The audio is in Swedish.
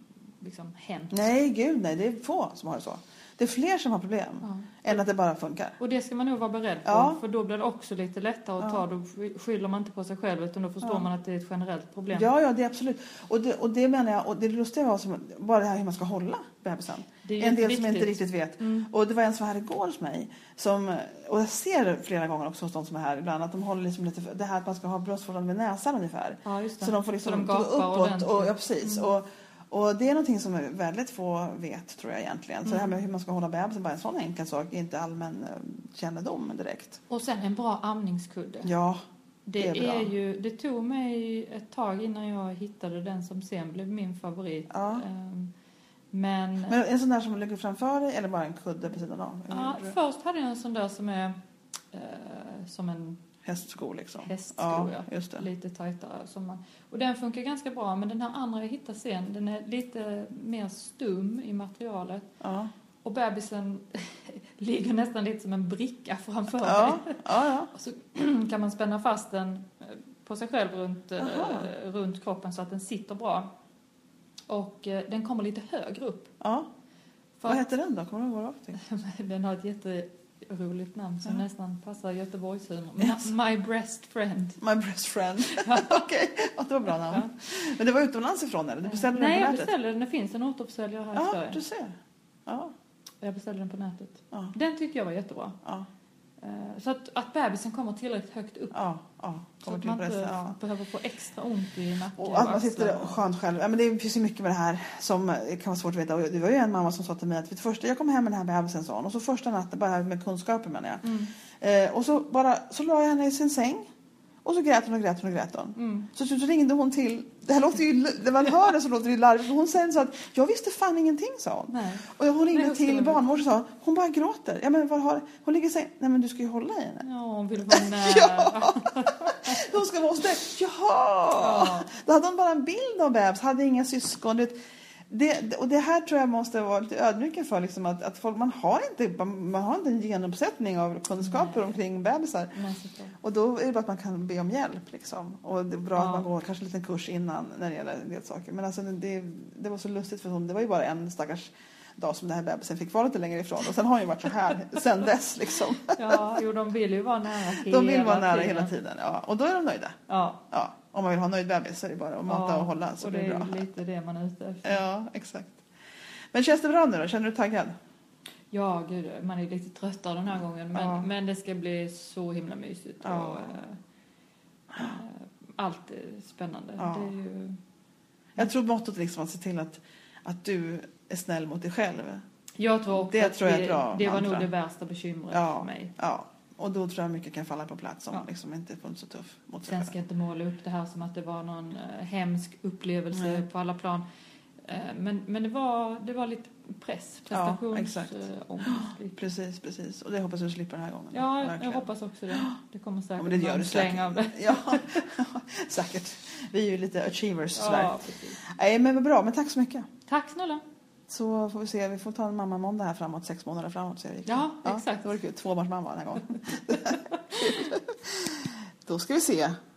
liksom hänt. Nej, gud nej. Det är få som har det så. Det är fler som har problem. Ja. Än att det bara funkar. Och det ska man nog vara beredd på, Ja. för då blir det också lite lättare att Ja. ta. Då skyller man inte på sig själv utan då förstår Ja. man att det är ett generellt problem. Ja, ja, det är absolut. Och det, och det menar jag, och det lustiga var som, bara det här hur man ska hålla bebisen. Det är ju En del som viktigt. inte riktigt vet. Mm. Och det var en som var här igår hos mig, som, och jag ser det flera gånger också hos de som är här ibland, att de håller liksom lite, det här att man ska ha bröstvårdan vid näsan ungefär. Ja, just det. Så de får liksom Så de gå gapar uppåt. ordentligt. Mm. Och, ja, precis. Och, och det är någonting som väldigt få vet tror jag egentligen. Så det här med Mm. hur man ska hålla bebisen, bara en sån enkel sak, är inte allmän eh, kännedom direkt. Och sen en bra amningskudde. Ja, det, det är bra. är ju, det tog mig ett tag innan jag hittade den som sen blev min favorit. Ja. Ehm, Men, men en sån där som ligger framför dig eller bara en kudde på sidan av? ja, först hade jag en sån där som är eh, som en hästskor liksom. Hästskor, ja. Just det. lite tajtare. Som man, och den funkar ganska bra, men den här andra jag hittade sen, den är lite mer stum i materialet. Ja. Och bebisen ligger nästan lite som en bricka framför Ja, mig. ja, ja. Och så kan man spänna fast den eh, på sig själv runt, eh, Aha. runt kroppen så att den sitter bra. Och eh, den kommer lite högre upp. ja. För Vad att- hette den då? Kommer du ihåg vad det var för någonting? Den har ett jätteroligt namn som Ja. nästan passar Göteborgshumor. Yes. My, my breast friend. My best friend. Okej, ja, det var bra namn. Men det var utomlands ifrån eller? Du beställde Nej, den på jag nätet? beställde den. Det finns en återförsäljare här i Ja, Sverige. du ser. Ja, Jag beställde den på nätet. ja, Den tyckte jag var jättebra. ja, Eh, Så att, att bebisen kommer tillräckligt högt upp ja. ja. så Kommer att till man pressen. inte Ja. behöver få extra ont i nacken Och att man axlar. sitter skönt själv. Ja, men det finns ju mycket med det här som kan vara svårt att veta. Och det var ju en mamma som sa till mig att vid första, jag kom hem med den här bebisen sa hon. Och så första natten, bara här med kunskapen menar jag. Mm, Eh, och så bara, så la jag henne i sin säng. Och så grät hon och grät hon och grät hon. mm. Så, så ringde hon till, det här låter ju, när man hör det så låter det ju larvigt. Hon sen sa att jag visste fan ingenting sa hon. Nej. Och hon Nej, ringde hur ska till man- barnmorskan och sa hon bara gråter. Ja, men vad har... Hon ligger i säng. Nej men du ska ju hålla i henne. Ja, hon vill vara nära. Ja. De ska vara hos dig. Jaha! Ja. Då hade hon bara en bild av bebis, hade inga syskon. du Vet. Det, och det här tror jag måste vara lite ödmjuk inför. Liksom, att, att folk, man, har inte, man har inte en genomuppsättning av kunskaper Nej. omkring bebisar. Men såklart. Och då är det bara att man kan be om hjälp. Liksom. Och det är bra Ja. att man går kanske en liten kurs innan när det gäller en del saker. Men alltså, det, det var så lustigt för hon, det var ju bara en stackars dag som den här bebisen fick vara lite längre ifrån. Och sen har hon ju varit så här sen dess. Liksom. Ja, jo, de vill ju vara nära hela De vill vara nära hela tiden. Ja. Och då är de nöjda. Ja, Ja. Om man vill ha en nöjd bebis så är det bara att mata Ja, och hålla så och blir det det bra. är ju lite det man är ute efter. Ja, exakt. Men känns det bra nu då? Känner du taggad? Ja, gud, man är lite tröttare den här gången. Men, Ja. men det ska bli så himla mysigt. Ja. Och, eh, eh, allt är spännande. Ja. Det är ju, Mm. Jag tror mottot liksom att se till att, att du är snäll mot dig själv. jag tror också Det att tror jag är det, ett bra det var mantra. nog det värsta bekymret Ja. för mig. Ja. Och då tror jag mycket kan falla på plats om Ja. man liksom inte är fullt så tuff mot sig Sen ska själv. jag inte måla upp det här som att det var någon eh, hemsk upplevelse Nej. på alla plan. Eh, Men, men det, var, det var lite press, eh, Ja, prestationsångest. exakt. Precis, precis. Och det hoppas du slipper den här gången. Ja, jag, jag Verkligen. hoppas också det. Det kommer Ja, säkert men det gör någon du släng av det. säkert. Ja, säkert. Vi är ju lite achievers Ja, sådär. precis. Nej, men vad bra. Men tack så mycket. Tack snälla. Så får vi se, vi får ta en mammamåndag här framåt, sex månader framåt. Så vi. Ja, exakt. Det var kul, tvåbarnsmamma den här gången. Då ska vi se